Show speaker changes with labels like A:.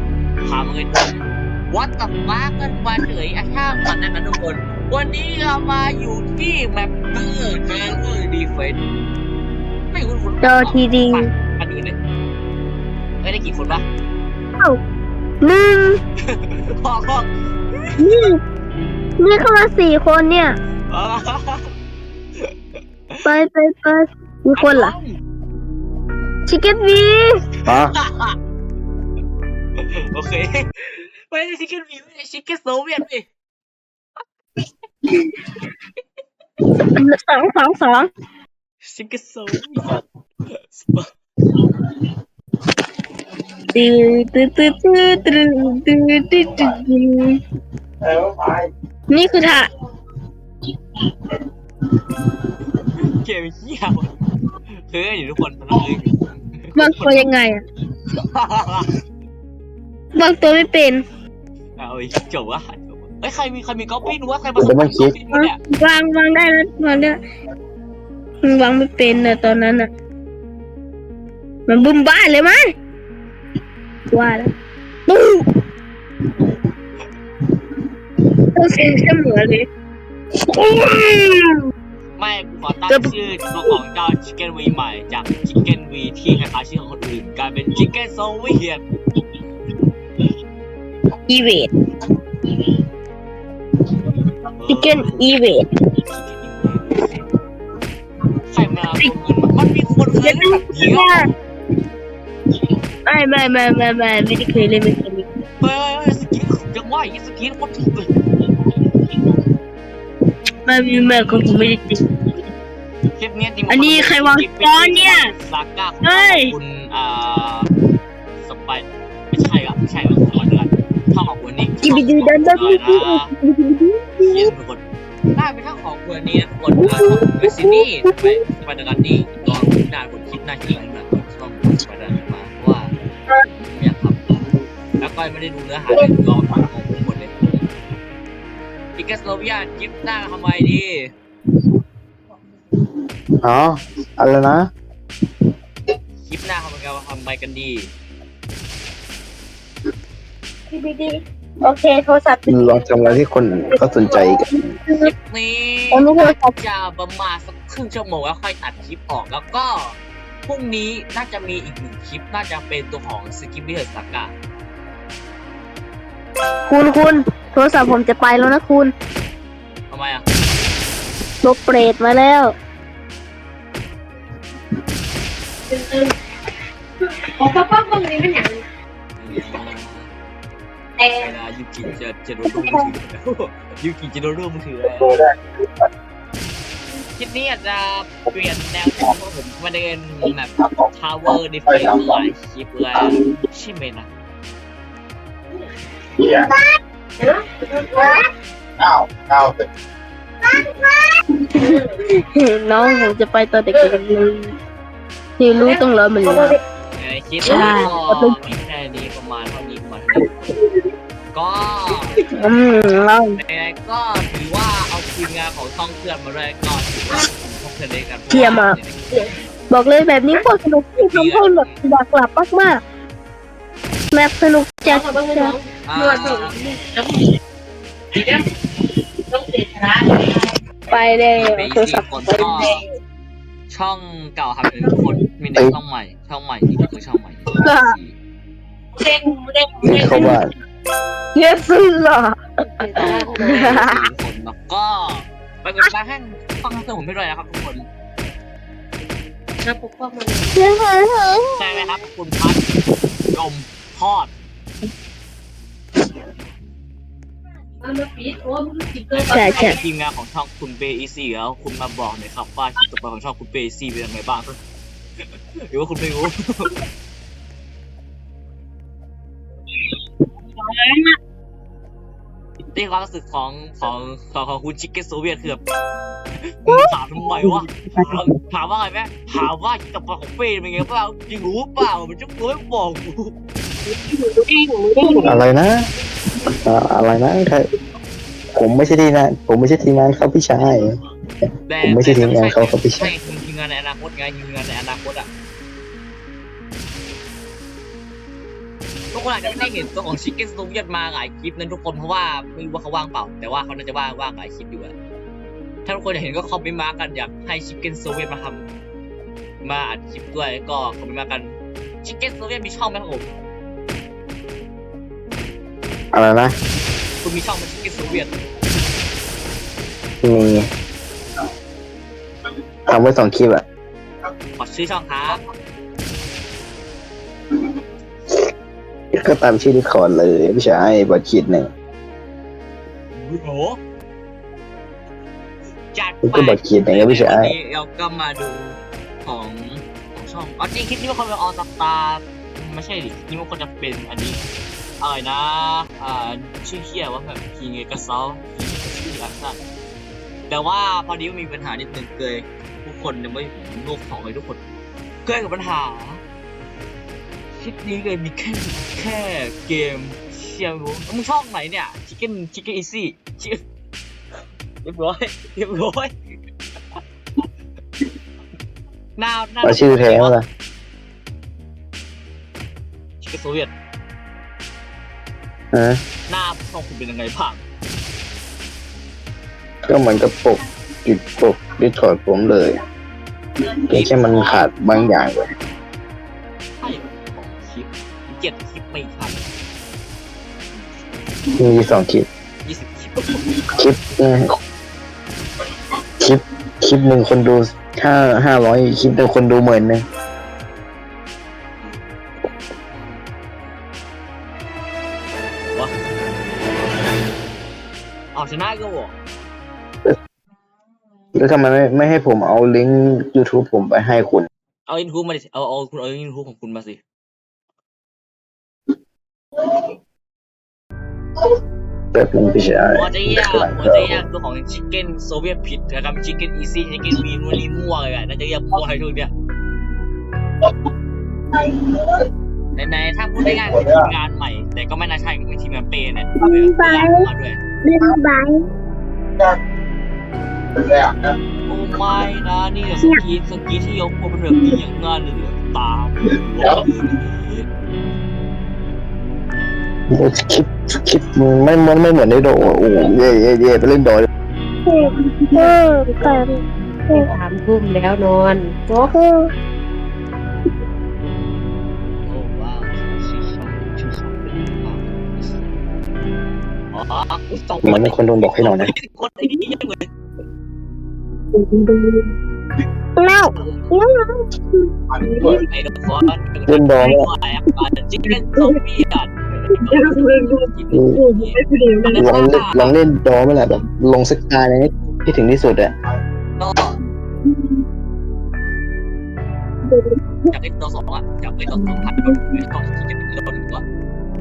A: พามาเลยวัดกับมากันมาเฉยอาช่างมันนะครับทุกคน วันนี้เรามาอยู่ที่แมปเตอร์เทเลอร์ดีเฟนไม่คุ้นคุ้น
B: เจอทีดี
A: ไปมาดูเลยเอ้ยได้กี่คนปะ
B: หนึ่ง
A: พอพอ
B: นี่นี่เข้ามาสี่คนเนี่ย
A: อ๋อ
B: ไปไปไปมีคนเหรอชิคเก้นวี
C: อะ
A: โอเค ไม่ใช่ชิคเก้นวิวไม่ใช่ชิคเก้นโซเวียตดิ
B: สองสองสอง
A: ชิคเก้นโซเวียต
B: ตื้อตื้อตื้อตื้อตื้อตื้อตื้อตื้อ นี่คือท่า
A: เกมเหี้ยวะเฮ้ยอยู่ทุกคนมันเลย
B: บางตัวยังไงอะบางตัวไม่เป็น
A: เอาอีกจบวะจบวะเฮ้ยใครมีใครมีก๊อปปี้ดูว่าใครมาสมัครก๊อปปี้มาเนี่ย
B: วางวางได้แล้ววางได้มันวางไม่เป็นอะตอนนั้นอะมันบึ้มบ้านเลยมั้ยว่าแล้วตู้โอ เคเสมอเลยอืม
A: ไม่กูขอตั้งชื่อตัวของเจ้าชิคเก้นวีใหม่จากชิคเก้นวีที่คล้ายๆชื่อของคนอื่นกลายเป็นชิคเก้นโซเวียต
B: อีเวดชิคเก้นอีเวด
A: ใครมาเอาเงินมันมีคนเคยเล่นแบบนี้เหรอ
B: ไม่ไม่ไม่ไม่ไม่ไม่ได้เคยเล่นไม่เคยเล่น
A: เฮ้ยสกินจังว่าอย่างนี้สกินโคตรถูกเลย
B: ไม่ไม่ไม่ก็ผมไม่ได้ติด
A: คลิปเนี้ยจริง
B: อันนี้ใครวางก้อนเนี่ย
A: ซาก้าของ
B: เฮ้ย
A: คุณอ่าสไปไม่ใช่อะไม่ใช่อะขอเดือนช่องของคุณนี่
B: จิบิดูดันดัน
A: ช่องของคุณนะเย็นทุกคนได้เป็นช่องของคุณนี่นะทุกคนอ่าช่องเวสซินี่ไปไปเดอร์กันนี่ลองหน้าคนคลิปหน้าที่อะไรแบบช่องไปเดอร์มาเพราะว่าไม่อยากทำแล้วก็ไม่ได้ดูเนื้อหาเลยลองฟังของทุกคนเลย อิกาสโลเวียคลิปหน้าทำไมดี
C: อ๋ออะไรนะ
A: คลิปหน้าทำไมกันทำไมกันดี
B: จิบิดีโอเคโทรศัพท์
C: ลองทำอะไรที่คนก็สนใจกัน
A: คลิปนี้
B: ผมไม่โทรศัพท์
A: จะประมาณสักครึ่งชั่วโมงแล้วค่อยตัดคลิปออกแล้วก็พรุ่งนี้น่าจะมีอีกหนึ่งคลิปน่าจะเป็นตัวของสกิปเบอร์สากะ
B: คุณคุณโทรศัพท์ผมจะไปแล้วนะคุณ
A: ทำไมอะ
B: ลบเปรตมาแล้ว
D: ของป้าป้าคนนี้เป็นอย่างแต่
A: เวลายูกิจะจะโดนรูปมือถือแล้วยูกิจะโดนรูปมือถือแล้วคลิปนี้อาจจะเปลี่ยนแนวเพราะผมมาเดินแบบทาวเวอร์ดิเฟนหลายคลิปแล้วใช่ไหมนะ เียเอ้า
C: วอ้าว
B: น้องผมจะไปตอนเด็กๆเลยที่รู้ต้องรอมันแล้ว
A: ในคลิป
B: ใช่
A: นี้ก็มีแค่นี้ประมาณเท่านี้ประมาณเท่านี้ก็
B: อืมเรา
A: ไหนๆก็ถือว่าเอาทีมงานของช่องเพื่อนมาด้วยก็ถือว่าพวกเพื่อนเล่นกัน
B: บอกเลยแบบนี้โคตรสนุกที่ทำให้แบบอยากกลับมากๆ แมปสนุกจัด
D: เขาต้องไปน้อง
A: อ่า
D: นวดหนูต้องต้องเสียชนะ
B: ไปเลย
A: เบ
B: โทร
A: สิ
B: ศั
A: ก
B: พท์
A: คนก็ช่องเก่าครับเป็นทุกคนมีแต่ช่องใหม่ ช่องใหม่นี่ก็คือช่องใหม่
D: เด้งเด้ง
C: นี่เขาว่า
B: เยสซี่ล่ะ
A: คนแล้วก็ไปกดไลค์ให้ฟังเสียงผมไปด้วยนะครับทุกคน
D: นะปกป้องมัน
A: ใช่ไหมครับคุณพัดยม ทอด
D: มันมาปีโอ้มันติดเกิน
B: ใช่ใช่
A: ทีมงานของช่องคุณเบอีซี่แล้วคุณมาบอกหน่อยครับว่าคลิปต่อไปของช่องคุณเบอีซี่เป็นยังไงบ้างหรือว่าคุณไม่รู้ นี่ความรู้สึกของของของของคุณชิคเก้นโซเวียตคือแบบถามทำไมวะถามถามว่าไงแม่ถามว่ากับปของเป้เป็นไงเปล่าจริงรู้เปล่ามันจะรู้ไม่บอกกู
C: อะไรนะอ่าอะไรนะใครผมไม่ใช่ทีมงานผมไม่ใช่ทีมงานครับพี่ชาย
A: แต่
C: ผมไม่ใช่ทีมงานเขาครับพี่
A: ใช่ทีมงานในอนาคตไงทีมงานในอนาคตอะ ทุกคนอาจจะไม่ได้เห็นตัวของชิคเก้นสตูดิโอมาหลายคลิปนั้นทุกคนเพราะว่าไม่รู้ว่าเขาว่างเปล่า แต่ว่าเขาน่าจะว่างว่างหลายคลิปอยู่อะถ้าทุกคนอยากเห็นก็คอมเมนต์มากันอยากให้ชิคเก้นโซเวียตมาทำมาอัดคลิปด้วยก็คอมเมนต์มากันชิคเก้นโซเวียตมีช่องไหมครับผม
C: อะไรนะ
A: คุณมีช่องไหมชิคเก้นโซเวียต
C: มีทำไว้สองคลิปอะ
A: ขอชื่อช่องครับ
C: ก็ตามชื่อที่คอร์ดเลยพี่ชายบอดขีดหนึ่ง
A: โอ้โหจัด
C: มัน
A: ไป
C: ก็บอดขีดหนึ่งครับพี่ชา
A: วัน
C: ย
A: นี้เราก็มาดูของของช่องอ๋อจริงคลิปนี้มันควรเป็นออสตาไม่ใช่ดินี่มันควรจะเป็นอันนี้อะไรนะอ่าชื่อเคียว่าแบบคีเงกระเซาชื่ออักษรแต่ว่าพอดีมันมีปัญหานิดนึงเกยทุกคนยังไม่ถึงโลกสองเลยทุกคนเกยกับปัญหาค ลิปนี้เลยมีแค่แค่เกมเชียร์รู้มึงช่องไหนเนี่ยชิคเก้นชิคเก้นอีซี่ชิเรียบร้อยเรียบร้อยหน้าหน้า
C: เอาชื่อแท้มาละ
A: ชิคเก้นโซเวียต
C: ฮะ
A: หน้าช่องคุณเป็นยังไงบ้าง
C: ก็เหมือนกับปกติดปกดิสคอร์ดผมเลยเพียงแค่มันขาดบางอย่างเลย
A: มี
C: สองคลิป
A: ยี่สิบคลิป
C: คลิปอืมคลิปคลิปหนึ่งคนดูห้าห้าร้อยคลิปหนึ่งคนดูหมื่นหนึง
A: วะเอาชนะก็บอก
C: แล้วทำไมไม่ไม่ให้ผมเอาลิงก์ YouTube ผมไปให้คุณ
A: เอาอินทูมาดิเอาเอาคุณเอาอินทูของคุณมาสิ
C: เปิดมันพี่ชาย
A: หัวใจยากหัวใจยากตัวของชิคเก้นโซเวียตผิดนะครับชิคเก้นอีซี่ชิคเก้นมีนวลีมั่วเลยอะน่าจะเรียกมั่วอะไรทุกเนี่ยไหนๆถ้าพูดได้ง่ายคือทีมงานใหม่ แต่ก็ไม่น่าใช่เป็นทีมงานเปย์เนี่ยเอาไปมาด้วย
B: เล่นบาย
A: โอ้ไม่นะนี่สกีสกีที่ยกเป็นแบบนี้อย่างงั้นเลยเหรอตามหัวเลย
C: คลิปคลิปไม่เหมือนไม่เหมือนในโดโอ้โหเย่เย่เย่ไปเล่นโด
B: เออเออกัน
D: สามทุ่มแล้วนอนโจ๊ก
B: เออ
A: โอ้ว้าวชื่อน
C: มันเป็นคนโดนบอกให้นอนนะ
A: เล่า
B: เล่า
A: ไอ้ดอกฟอน
C: เล่นโด
A: อ้
C: ไม่
A: ตั วแอบอาจจะจิ้งเล่นโซเวียต
C: ลองเล่นลองเล่นโดไม่แหละแบบลงสกายอะไรนี่ที่ถึงที่สุดอะ
A: ก็อยากเล่นตัวสองอะอยากเล่นตัวสองพันก็ไม่ต้องที่จะเป็นรถตัว